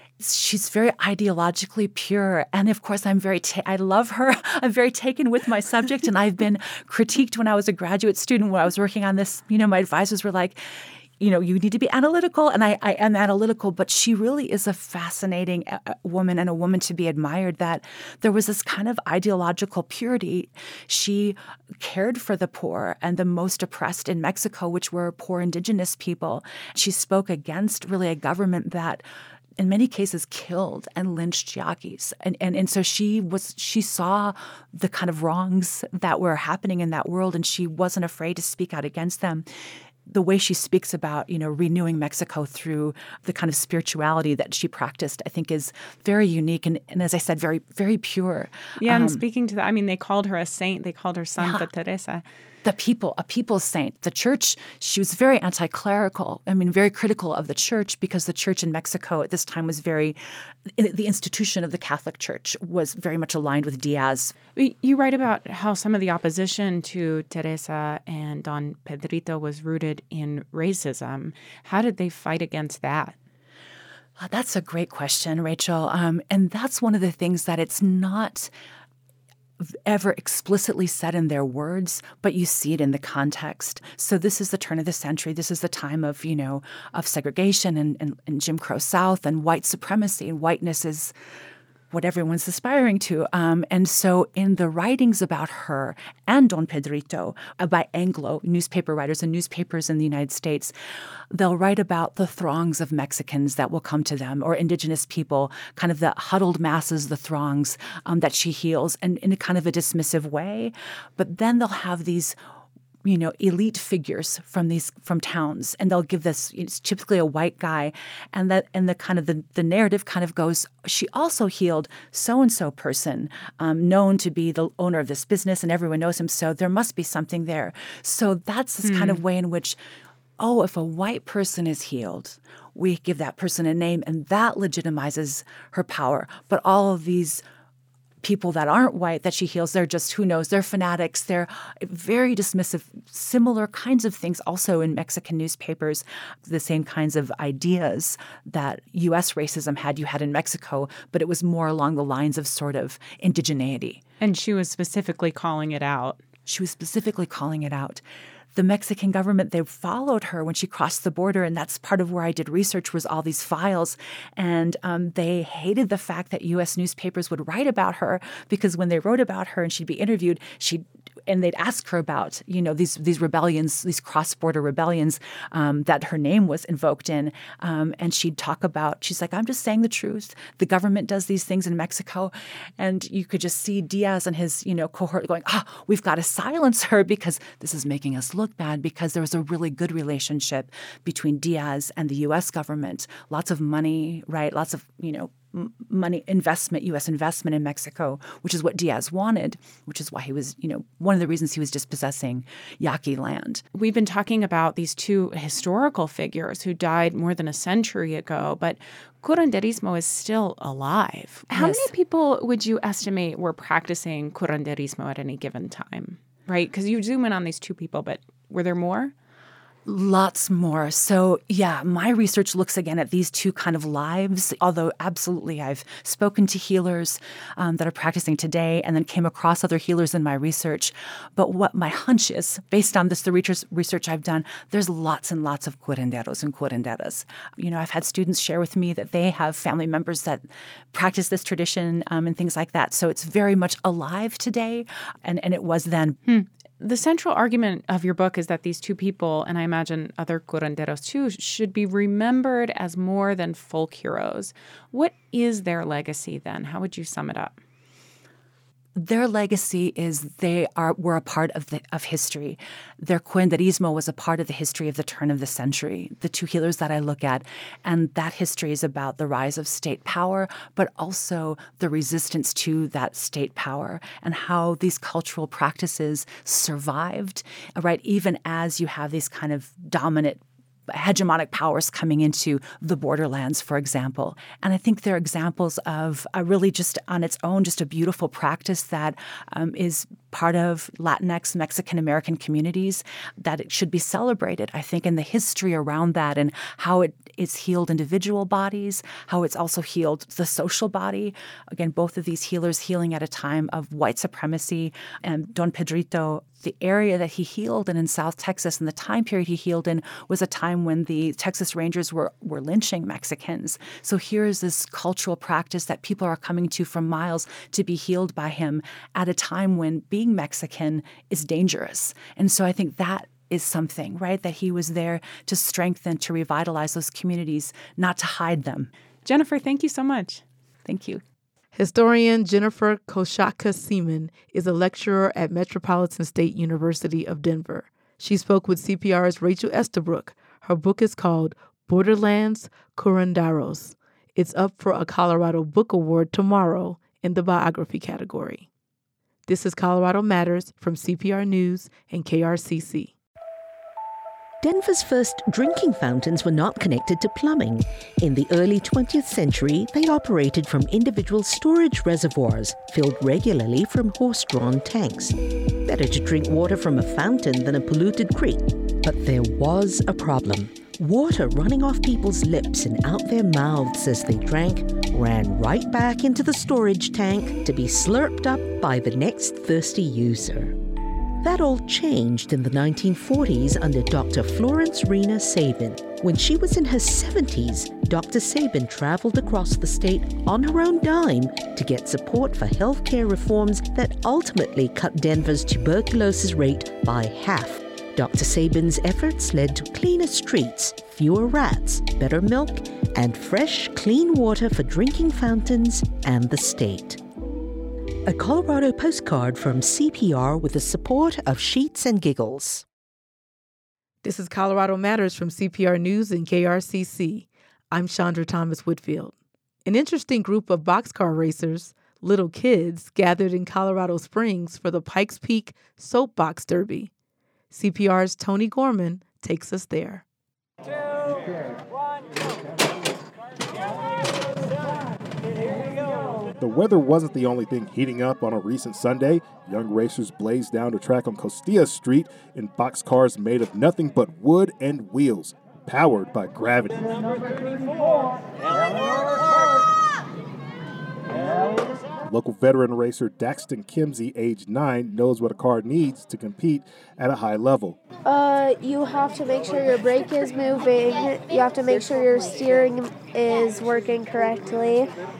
she's very ideologically pure and of course i'm very ta- i love her i'm very taken with my subject and i've been critiqued when i was a graduate student when i was working on this you know my advisors were like you know, you need to be analytical. And I, I am analytical, but she really is a fascinating uh, uh, woman and a woman to be admired that there was this kind of ideological purity. She cared for the poor and the most oppressed in Mexico, which were poor indigenous people. She spoke against really a government that in many cases killed and lynched Yaquis. And, and and so she was she saw the kind of wrongs that were happening in that world and she wasn't afraid to speak out against them. The way she speaks about, you know, renewing Mexico through the kind of spirituality that she practiced, I think is very unique and, and as I said, very, very pure. Yeah, um, and speaking to that, I mean, they called her a saint. They called her Santa yeah. Teresa the people, a people's saint. The church, she was very anti clerical, I mean, very critical of the church because the church in Mexico at this time was very, the institution of the Catholic Church was very much aligned with Diaz. You write about how some of the opposition to Teresa and Don Pedrito was rooted in racism. How did they fight against that? That's a great question, Rachel. Um, and that's one of the things that it's not ever explicitly said in their words, but you see it in the context. So this is the turn of the century. This is the time of, you know, of segregation and, and, and Jim Crow South and white supremacy. And whiteness is what everyone's aspiring to. Um, and so, in the writings about her and Don Pedrito uh, by Anglo newspaper writers and newspapers in the United States, they'll write about the throngs of Mexicans that will come to them or indigenous people, kind of the huddled masses, the throngs um, that she heals, and in a kind of a dismissive way. But then they'll have these you know elite figures from these from towns and they'll give this it's typically a white guy and that and the kind of the, the narrative kind of goes she also healed so and so person um, known to be the owner of this business and everyone knows him so there must be something there so that's this kind of hmm. way in which oh if a white person is healed we give that person a name and that legitimizes her power but all of these people that aren't white that she heals. They're just, who knows, they're fanatics. They're very dismissive. Similar kinds of things also in Mexican newspapers, the same kinds of ideas that US racism had, you had in Mexico, but it was more along the lines of sort of indigeneity. And she was specifically calling it out. She was specifically calling it out the Mexican government, they followed her when she crossed the border. And that's part of where I did research was all these files. And um, they hated the fact that U.S. newspapers would write about her because when they wrote about her and she'd be interviewed, she'd and they'd ask her about you know these these rebellions, these cross border rebellions um, that her name was invoked in, um, and she'd talk about. She's like, I'm just saying the truth. The government does these things in Mexico, and you could just see Diaz and his you know cohort going, ah, we've got to silence her because this is making us look bad. Because there was a really good relationship between Diaz and the U.S. government, lots of money, right? Lots of you know money investment, U.S. investment in Mexico, which is what Diaz wanted, which is why he was, you know, one of the reasons he was dispossessing Yaqui land. We've been talking about these two historical figures who died more than a century ago, but curanderismo is still alive. How yes. many people would you estimate were practicing curanderismo at any given time? Right? Because you zoom in on these two people, but were there more? Lots more. So, yeah, my research looks again at these two kind of lives, although absolutely I've spoken to healers um, that are practicing today and then came across other healers in my research. But what my hunch is, based on this, the research I've done, there's lots and lots of curanderos and curanderas. You know, I've had students share with me that they have family members that practice this tradition um, and things like that. So it's very much alive today, and, and it was then. Hmm the central argument of your book is that these two people, and I imagine other curanderos too, should be remembered as more than folk heroes. What is their legacy then? How would you sum it up? Their legacy is they are were a part of the of history. Their curanderismo was a part of the history of the turn of the century. The two healers that I look at, and that history is about the rise of state power, but also the resistance to that state power and how these cultural practices survived. Right, even as you have these kind of dominant hegemonic powers coming into the borderlands, for example. And I think they're examples of really just on its own, just a beautiful practice that um, is part of Latinx Mexican American communities that it should be celebrated. I think in the history around that and how it it's healed individual bodies, how it's also healed the social body. Again, both of these healers healing at a time of white supremacy. And Don Pedrito the area that he healed in in South Texas and the time period he healed in was a time when the Texas Rangers were, were lynching Mexicans. So here is this cultural practice that people are coming to from miles to be healed by him at a time when being Mexican is dangerous. And so I think that is something, right? That he was there to strengthen, to revitalize those communities, not to hide them. Jennifer, thank you so much. Thank you. Historian Jennifer Koshatka Seman is a lecturer at Metropolitan State University of Denver. She spoke with CPR's Rachel Estabrook. Her book is called Borderlands Curanderos. It's up for a Colorado Book Award tomorrow in the biography category. This is Colorado Matters from CPR News and KRCC. Denver's first drinking fountains were not connected to plumbing. In the early 20th century, they operated from individual storage reservoirs filled regularly from horse drawn tanks. Better to drink water from a fountain than a polluted creek. But there was a problem. Water running off people's lips and out their mouths as they drank ran right back into the storage tank to be slurped up by the next thirsty user. That all changed in the 1940s under Dr. Florence Rena Sabin. When she was in her 70s, Dr. Sabin traveled across the state on her own dime to get support for healthcare reforms that ultimately cut Denver's tuberculosis rate by half. Dr. Sabin's efforts led to cleaner streets, fewer rats, better milk, and fresh, clean water for drinking fountains and the state. A Colorado postcard from CPR with the support of Sheets and Giggles. This is Colorado Matters from CPR News and KRCC. I'm Chandra Thomas Whitfield. An interesting group of boxcar racers, little kids, gathered in Colorado Springs for the Pikes Peak Soapbox Derby. CPR's Tony Gorman takes us there. Two, The weather wasn't the only thing heating up on a recent Sunday. Young racers blazed down the track on Costilla Street in boxcars made of nothing but wood and wheels, powered by gravity. Local veteran racer Daxton Kimsey, age 9, knows what a car needs to compete at a high level. Uh, you have to make sure your brake is moving, you have to make sure your steering is working correctly,